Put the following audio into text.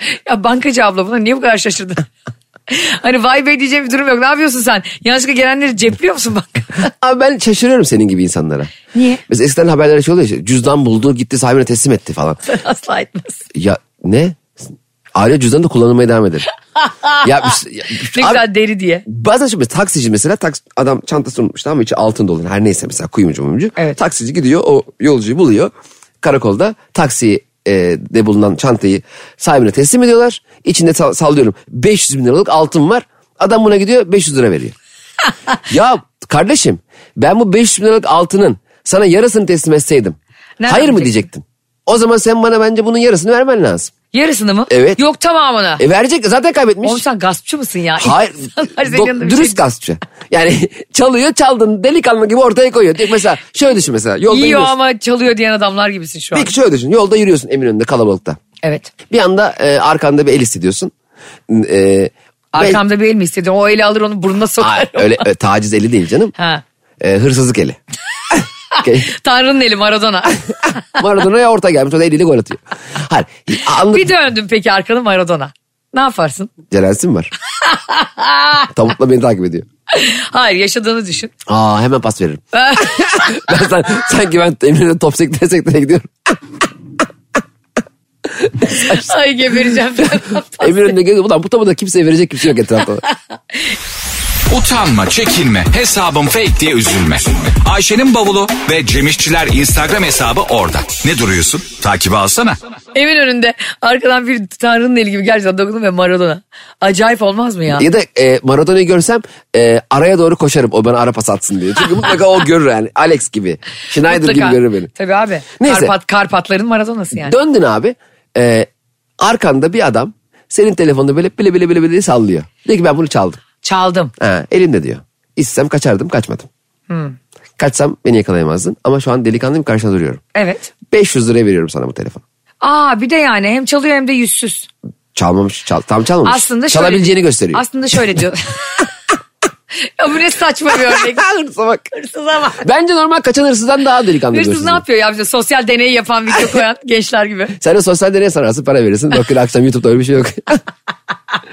ya bankacı abla buna niye bu kadar şaşırdın? hani vay be diyeceğim bir durum yok ne yapıyorsun sen yanlışlıkla gelenleri cepliyor musun banka? Abi ben şaşırıyorum senin gibi insanlara. Niye? Mesela eskiden haberlerde şey oluyor işte, cüzdan buldu gitti sahibine teslim etti falan. Asla etmez. Ya ne? Aile cüzdanı da kullanılmaya devam eder. ya, bir- ya- Ne abi- güzel deri diye. Bazen şimdi taksici mesela taks, adam çantasını unutmuş tamam mı içi altın dolu her neyse mesela kuyumcu muyumcu. Evet. Taksici gidiyor o yolcuyu buluyor karakolda taksi e, de bulunan çantayı sahibine teslim ediyorlar. İçinde sal- sallıyorum 500 bin liralık altın var adam buna gidiyor 500 lira veriyor. ya kardeşim ben bu 500 bin liralık altının sana yarısını teslim etseydim Nereden hayır mı bilecektin? diyecektin? O zaman sen bana bence bunun yarısını vermen lazım. Yarısını mı? Evet. Yok tamamını. E verecek zaten kaybetmiş. Oğlum sen gaspçı mısın ya? Hayır. İnsanlar senin do- yanında bir şey- dürüst gaspçı. Yani çalıyor çaldın delikanlı gibi ortaya koyuyor. Diyor, Mesela şöyle düşün mesela. Yolda Yiyor yürüyorsun. ama çalıyor diyen adamlar gibisin şu an. Peki şöyle düşün. Yolda yürüyorsun Eminönü'nde kalabalıkta. Evet. Bir anda e, arkanda bir el hissediyorsun. E, Arkamda bir el mi istedim? O eli alır onu burnuna ve- Ay, sokar. öyle e, taciz eli değil canım. Ha. E, hırsızlık eli. Okay. Tanrı'nın eli Maradona. Maradona'ya orta gelmiş. O da eliyle gol atıyor. Hayır. Anlık bir döndüm peki arkanı Maradona. Ne yaparsın? Cerensin var. Tavukla beni takip ediyor. Hayır yaşadığını düşün. Aa hemen pas veririm. ben san- sanki ben Eminönü'nde top sekteye sekteye gidiyorum. Ay gebereceğim. ben. Eminönü'nde geliyor. Ulan bu topu da kimseye verecek kimse yok etrafta. Utanma, çekinme, hesabım fake diye üzülme. Ayşe'nin bavulu ve Cemişçiler Instagram hesabı orada. Ne duruyorsun? Takibi alsana. Evin önünde arkadan bir Tanrı'nın eli gibi gerçekten dokundum ve Maradona. Acayip olmaz mı ya? ya da e, Maradona'yı görsem e, araya doğru koşarım. O bana ara pas atsın diye. Çünkü mutlaka o görür yani. Alex gibi. Schneider gibi Mutlaka. görür beni. Tabii abi. Neyse. Karpat, Karpatların Maradona'sı yani. Döndün abi. E, arkanda bir adam senin telefonunu böyle bile bile bile bile sallıyor. Diyor ki ben bunu çaldım. Çaldım. Ha, elimde diyor. İstesem kaçardım kaçmadım. Hmm. Kaçsam beni yakalayamazdın. Ama şu an delikanlıyım karşına duruyorum. Evet. 500 liraya veriyorum sana bu telefonu. Aa bir de yani hem çalıyor hem de yüzsüz. Çalmamış, çal, tam çalmamış. Aslında şöyle- Çalabileceğini gösteriyor. Aslında şöyle diyor. ya bu ne saçma bir örnek. Hırsa bak. Hırsız ama. Bence normal kaçan hırsızdan daha delikanlı Hırsız görürsün. ne yapıyor ya bize sosyal deneyi yapan video koyan gençler gibi. Sen de sosyal deney sanarsın para verirsin. Bakın akşam YouTube'da öyle bir şey yok.